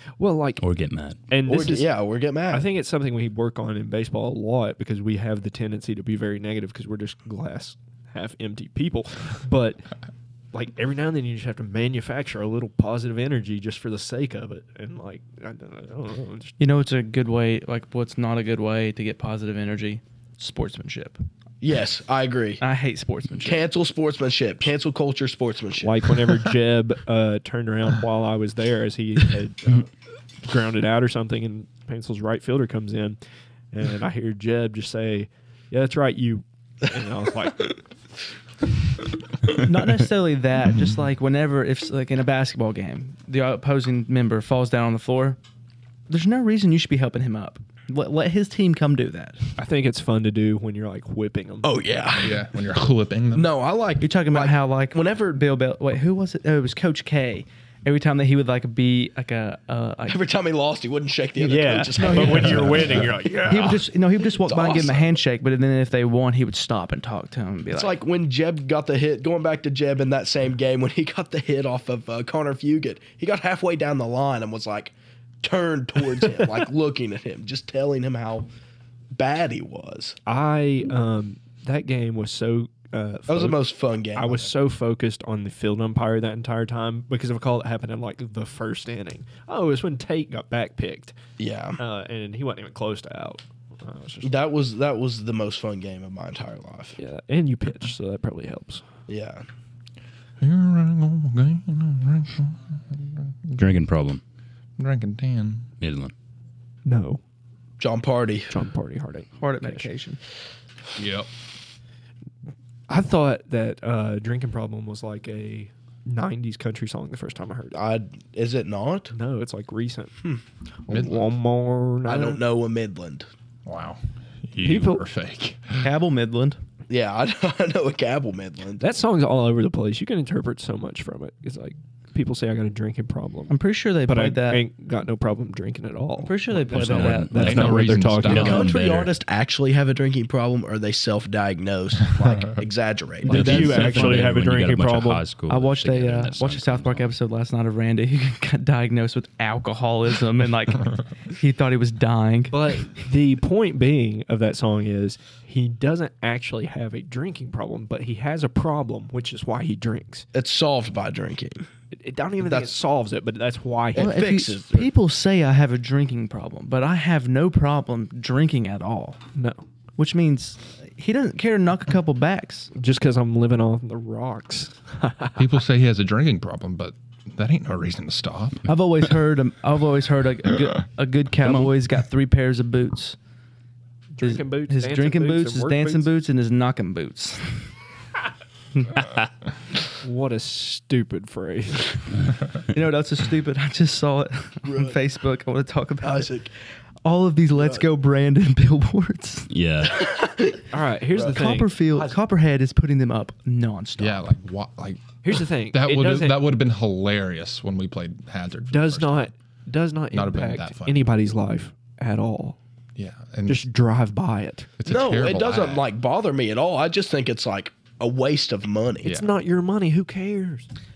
Well, like or get mad. and or this is yeah, or get mad. I think it's something we work on in baseball a lot because we have the tendency to be very negative because we're just glass half empty people. But like every now and then you just have to manufacture a little positive energy just for the sake of it. And like I don't know, I don't know, just- You know, it's a good way. Like, what's not a good way to get positive energy? Sportsmanship. yes, I agree. I hate sportsmanship. Cancel sportsmanship. Cancel culture sportsmanship. like whenever Jeb uh, turned around while I was there as he had uh, grounded out or something, and Pencil's right fielder comes in, and I hear Jeb just say, "Yeah, that's right, you." And I was like, not necessarily that. Mm-hmm. Just like whenever, if like in a basketball game, the opposing member falls down on the floor, there's no reason you should be helping him up. Let, let his team come do that. I think it's fun to do when you're like whipping them. oh yeah. Yeah, when you're clipping them. No, I like You're talking about like, how like whenever Bill Bel wait who was it? Oh, it was Coach K. Every time that he would like be like a uh, like, every time he lost, he wouldn't shake the other yeah, coach's hand. but when you're winning, you're like, he yeah. would just you know he would just walk by and give him a awesome. handshake, but then if they won, he would stop and talk to him and be It's like when Jeb got the hit. Going back to Jeb in that same game when he got the hit off of uh, Connor Fugit, he got halfway down the line and was like turned towards him, like looking at him, just telling him how bad he was. I um that game was so. Uh, That was the fo- most fun game. I was so focused on the field umpire that entire time because of a call that happened in like the first inning. Oh, it was when Tate got backpicked. yeah. uh, and he wasn't even close to out. I was just- That was that was the most fun game of my entire life. yeah, and you pitch, so that probably helps. Yeah. You're running on the game, I'm drinking- Drinking problem. drinking ten. Midland. No, John Party. John Party heartache. heart medication. Yep. I thought that uh, drinking problem was like a '90s country song the first time I heard it. I is it not? No, it's like recent. Midland. One more night. I don't know a Midland. Wow. People- People are fake. Cabell Midland. Yeah, I, I know a Cabell Midland. That song's all over the place. You can interpret so much from it. It's like people say I got a drinking problem, I'm pretty sure they but I played that. ain't got no problem drinking at all. I'm pretty sure they played not that. what- That's Ain't not no what they're reason to talking stop. Do about. No. country better. artists actually have a drinking problem, or are they self-diagnosed, like exaggerate? Did That's you something actually that have a when you got drinking bunch of problem? high school I watched together, a uh, that's watched a not South Park cool. episode last night of Randy who got diagnosed with alcoholism and like he thought he was dying. But the point being of that song is he doesn't actually have a drinking problem, but he has a problem, which is why he drinks. It's solved by drinking. It, it- I don't even think That's- it solves it, but that's why he. Well, If you- fixes it. people say I have a drinking problem, but I have no problem drinking at all, no, which means he doesn't care to knock a couple backs. Just because I'm living on the rocks. People say he has a drinking problem, but that ain't no reason to stop. I've always heard um, I've always heard a, a good a good cowboy's got three pairs of boots. His- Drinking boots, his dancing drinking boots, boots, and his work dancing boots. boots. and his knocking boots. What a stupid phrase. you know that's so stupid. I just saw it on Facebook. I want to talk about it. Isaac. all of these "Let's Go Brandon" billboards. Yeah. All right, here's the thing. Copperfield, Copperhead is putting them up nonstop. Yeah, like what? Like Here's the thing. that It would doesn't- that would have been hilarious when we played Hazard. For the does first not does not Not been impact that fun. anybody's life at all. time. Yeah, and Just drive by it. it's a No, it terrible doesn't ad. like bother me at all. I just think it's like a waste of money. It's not your money. Who cares?